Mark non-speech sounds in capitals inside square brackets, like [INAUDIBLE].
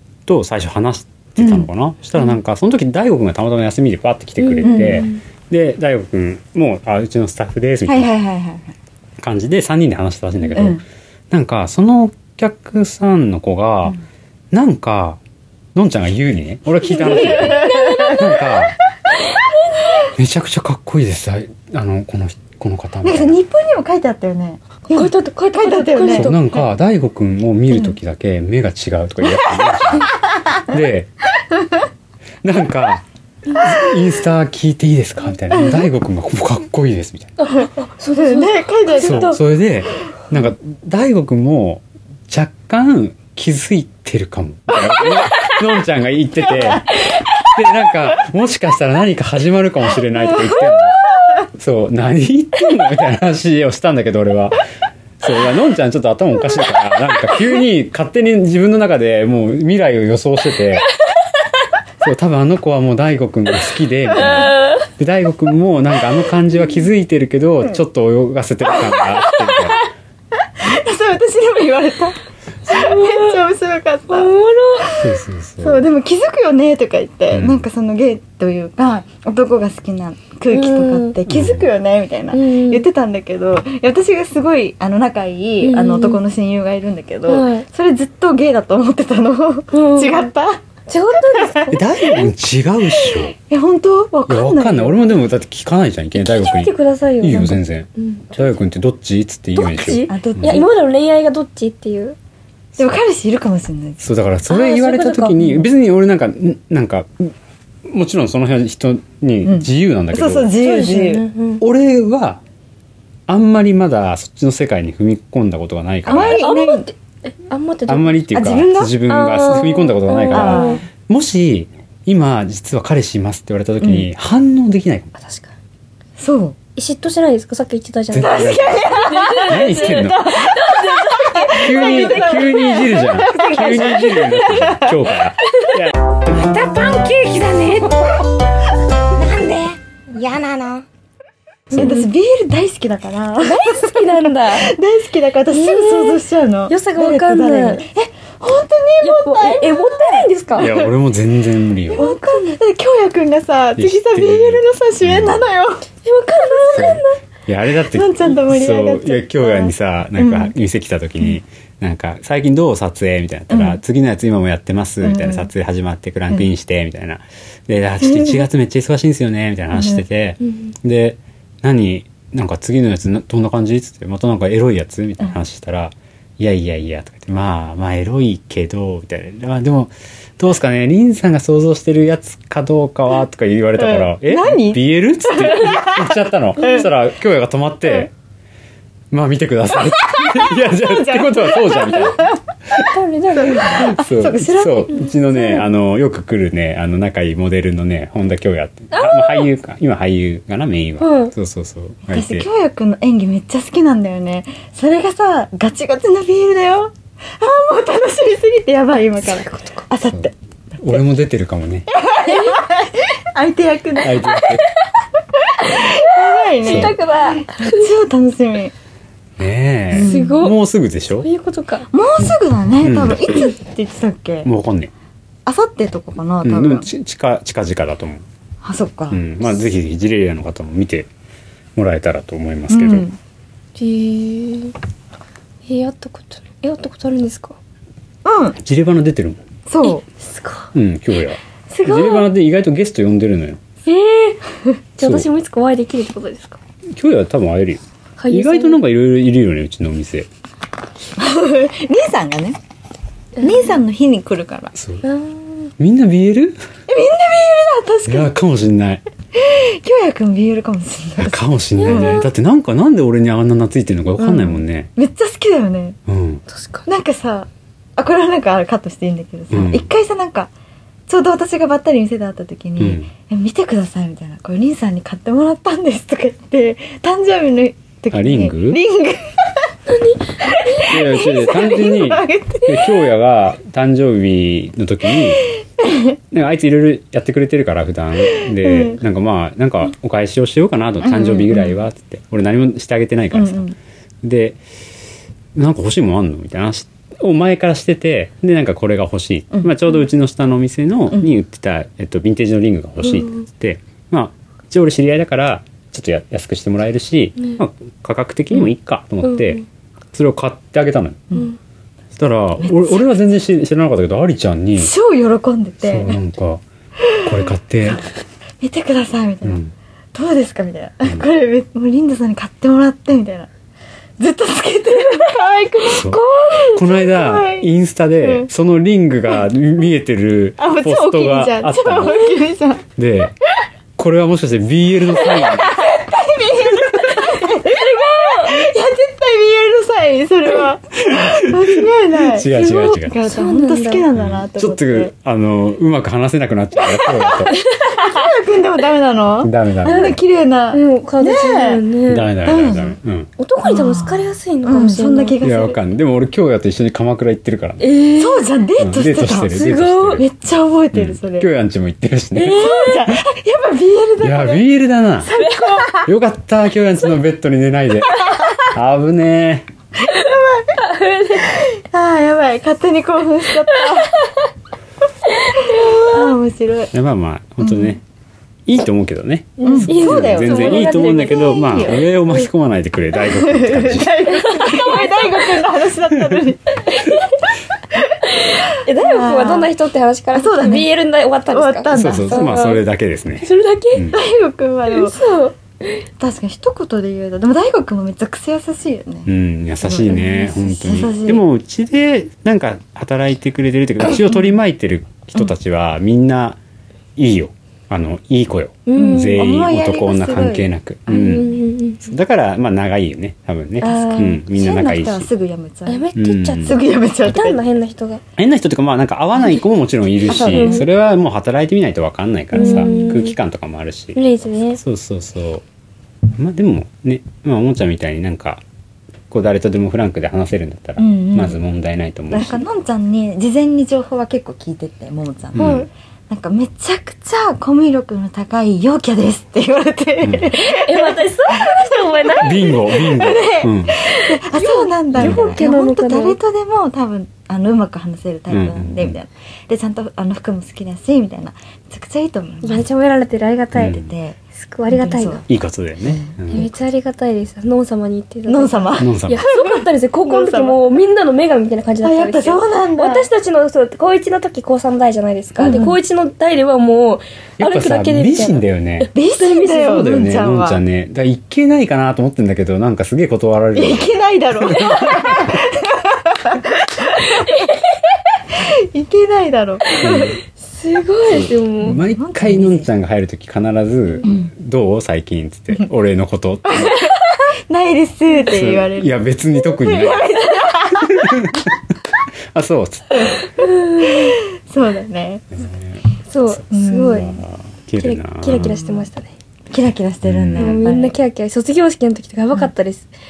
と最初話してたのかな、そしたらなんか、その時、大悟くんがたまたま休みでパッて来てくれて、うんうんうで、大悟くんも、あ、うちのスタッフです、みたはいいなはいはいはい。感じで3人で話したらしいんだけど、うんなんかそのお客さんの子が、なんかのんちゃんが言うにね俺は聞いた話だけどなんかめちゃくちゃかっこいいですああのこの人この方みなんたかさいな。日本にも書いてあったよね。書いてあった書いてあった書いてそあっうなんか大悟くんを見るときだけ目が違うとか言ってでなんか「インスタ聞いていいですか?」みたいな「大悟くんがかっこいいです」みたいな。そうだよね。書いてあそうそれでなんか大悟くんも若干気づいてるか [LAUGHS] もみたいなのんちゃんが言っててでなんかもしかしたら何か始まるかもしれないとか言ってんのそう何言ってんのみたいな話をしたんだけど俺は。そういやのんちゃんちょっと頭おかしいからなんか急に勝手に自分の中でもう未来を予想しててそう多分あの子はもう大悟くんが好きでみたいなで大悟くんもなんかあの感じは気づいてるけど、ちょっと泳がせてる感があってみたいなそう、私でも言われた。めっちゃ面白かっそた。うそうそうそう、でも気づくよねとか言って、うんなんかそのゲイというか、男が好きな空気とかって気づくよねみたいな、うん言ってたんだけど、いや私がすごい、あの、仲いい、うんあの、男の親友がいるんだけど、はいそれずっとゲイだと思ってたんの。違っ違ったたんですかえ大悟くん違うっしょいえ、本当わかやんわない。かんない俺もでもだって聞かないじゃんいきなり大悟くん見てくださいよいいよなんか全然うん大悟くんってどっちっつって言どうっんでちしいょあどっちや今までの恋愛がどっちっていうでも彼氏いるかもしれない。そうだからそれ言われたあー時そういにうこ別に俺なんかんなんかんもちろんその辺は人に自由なんだけど、そうそう、自由自由。うん俺はあんまりまだそっちの世界に踏み込んだことがないかあんまらりいあんなまっい。てえあんまってあんまりりっていうかあ自分がが踏み込んだことがないからあーもし今実は彼氏いますって言われた時に反応できないかも、確かそう。に嫉妬してないですかさっき言ってたじゃ絶ない対ですか何言ってんの急に急にいじるじゃん急にいじるようになってる今日からいや私ビール大好きだから。好きなんだ大好きだから私すぐ想像しちゃうの、え良さがわかんない誰と誰にえ本当にもうええもったいないんですかいや俺も全然無理よわかんないだって京也くんがさ次さ知って BL るのさ主演なのよえわかんないいやあれだってのんちゃんと盛り上がっちゃったそういや京也にさなんかうん店来た時に、なんか最近どう撮影みたいなのやったら、うん次のやつ今もやってますみたいな、うん撮影始まってクランクインしてみたいなであちょっと1月めっちゃ忙しいんですよねみたいな話してて、で何なんか次のやつなどんな感じっつってまたなんかエロいやつみたいな話したら、いやいやいやとか言ってまあまあエロいけどみたいな、まあ、でもどうすかねリンさんが想像してるやつかどうかはとか言われたから「うんえ何 BL?」っつって [LAUGHS] 言っちゃったの、そしたら京也が止まって「まあ見てくだ [LAUGHS] さい」いやじゃあってことはそうじゃん」みたいな。誰誰そうそうか知らんそううちのねあのよく来るねあの仲いいモデルのね本田恭也ってあまあ俳優か今俳優かなメインは、うんそうそうそうがい私て京也くんの演技めっちゃ好きなんだよねそれがさガチガチな BL だよあーもう楽しみすぎてやばい今からあさって俺も出てるかもね相手役ね相手役やばいねそうだから超楽しみねえすごいもうすぐでしょそういうことかもうすぐだうんね多分、いつって言ってたっけもうわかんねあさってとかかな多え、うん、分、でもち近近々だと思う、あそっか、うん、まあぜひぜひジレリアの方も見てもらえたらと思いますけど、うんへええやったことえやったことあるんですかうんジレバナ出てるもんそうすごいうん京也すジごいレバナで意外とゲスト呼んでるのよええじそゃあう私もいつかお会いできるってことですか京也は多分会えるよ俳意優さん外となんかいろいろいるよねうちのお店兄さんがね兄さんの日に来るからそうあーみんな BL? 確いかやかもしんないに京也くん BL かもしれいなやい [LAUGHS] かもしんないねだってなんかなんで俺にあんな懐いてるのかわかんないもんねめっちゃ好きだよねうん、確かなんかさあこれはなんかあれカットしていいんだけどさうん一、回さなんかちょうど私がばったり店で会った時 [LAUGHS] に「え見てください」みたいな「これ凛さんに買ってもらったんです」とか言って誕生日の時あにリングリングいやいや違う単純にリングあげ京也が誕生日の時になんかあいついろいろやってくれてるから普段で、なんかまあなんかお返しをしようかなと誕生日ぐらいはっつって、俺何もしてあげてないからさ、うんでなんか欲しいもんあんのみたいな話を前からしててでなんかこれが欲しい、まあ、ちょうどうちの下のお店のに売ってた、えっと、ヴィンテージのリングが欲しいって言って、まあ一応俺知り合いだからちょっとや安くしてもらえるし、まあ、価格的にもいいかと思って、うんそれを買ってあげたのよ。んそしたら俺俺は全然知知らなかったけどありちゃんにそ超喜んでうてなんかこれ買って、 「見てください」みたういな、ん、どうですか?」みたいな「これめもうリンダさんに買ってもらって」みたいなずっとつけてる可愛くそう怖いこのは間いインスタうでんそのリングが見えてるあもうポ超スお気トに入りじゃがあんっ超たおの気に入りじゃんでこれはもしかして BL のサインいや絶対 BL の際それ [LAUGHS] は間違いない違う違う違うう本当好きなんだなとちょ思っっとてあのうまく話せなくなっちゃうから今日組んでもダメなだとのダメダあんなメ綺麗な、でも顔出ちゃうよねダメダメダメダメうん男に多分好かれやすいのかうもんしれそない、んな気がいすやわるかんないでも俺今日やと一緒に鎌倉行ってるからねえー、そうじゃんデートしてデートたしてるすデートごしていめるっちゃ覚えてるそれ、今日やんちも行ってるしねじゃあやっぱ BL いだや BL だなよかった今日やんちのベッドに寝ないで危ねえああやばい勝手に興奮しちゃったああ面白いいやまあまあ本当にね、いいと思うけどねいいそうだよ全然いいと思うんだけどまあ全然いい俺よを巻き込まないでくれ大悟君って感じ大悟大悟くんの話だったのにえ大悟君はどんな人って話からあそうだね BL で終わったんですか終わったんそだうそうまあそれだけですねそれだけ、大悟くんはでもそう確かに一言で言うとでも大悟くんもめっちゃ癖優しいようね、ん優しいねうん本当優しにいでもうちでなんか働いてくれてるっていうかうちを取り巻いてる人たちはみんないいよあのいい子よ、ん全員思いやりがす男ごい女関係なく、ううんんうんだからまあ長いよね多分ね、ああうん、みんな仲いいし変な人はすぐやめちゃうんやうめてっちゃっうんすぐやめちゃたいうとかたん言っだて変な人が変な人とかまあなんか合わない子ももちろんいるあそうしそれはもう働いてみないと分かんないからさ空気感とかもあるし無理ですねそうそうそうまあでもねまあおもちゃみたいになんかこう誰とでもフランクで話せるんだったらうんうんまず問題ないと思なうんしかのんちゃんに事前に情報は結構聞いてってももちゃん、うんなんかめちゃくちゃコミュ力の高い陽キャですって言われて、え私そういう話と思えないビンゴビンゴ、うん、 [LAUGHS] あそうなんだみたい陽キャなのかな本当誰とでも多分あのうまく話せるタイプなんで、うんみたいなでちゃんとあの服も好きだしみたいなめちゃくちゃいいと思いますめっちゃ褒められてるありがたい、うんですごいありがたいそうないいことだよね、うめっん、ちゃありがたいですノン様に言っていただいてのん様ノンさんいや、すごかったですよ。高校の時もうみんなの女神みたいな感じだったんですよ。あやっぱそうなんだ私たちの、そう、高1の時高3代じゃないですか。で、うん高1の代ではもう、やっ歩ぱくさだけで美みたい人な。だよね美人そだようだよのんねちゃんのんはちゃんねだからいけないかなと思ってんだけどなんかすげえ断られるいけないだろう [LAUGHS] いけないだろうすごいですよ、もう。毎回のんちゃんが入る時必ず「どう最近」っつって「俺のこと」ってないですって言われいるや別に特にない [LAUGHS] あそうっつってそうだねそう、すごい。切キるラなキラキラしてましたね。キラキラしてるんだもようやみっぱりんなキラキラ。卒業式の時とかやばかったです。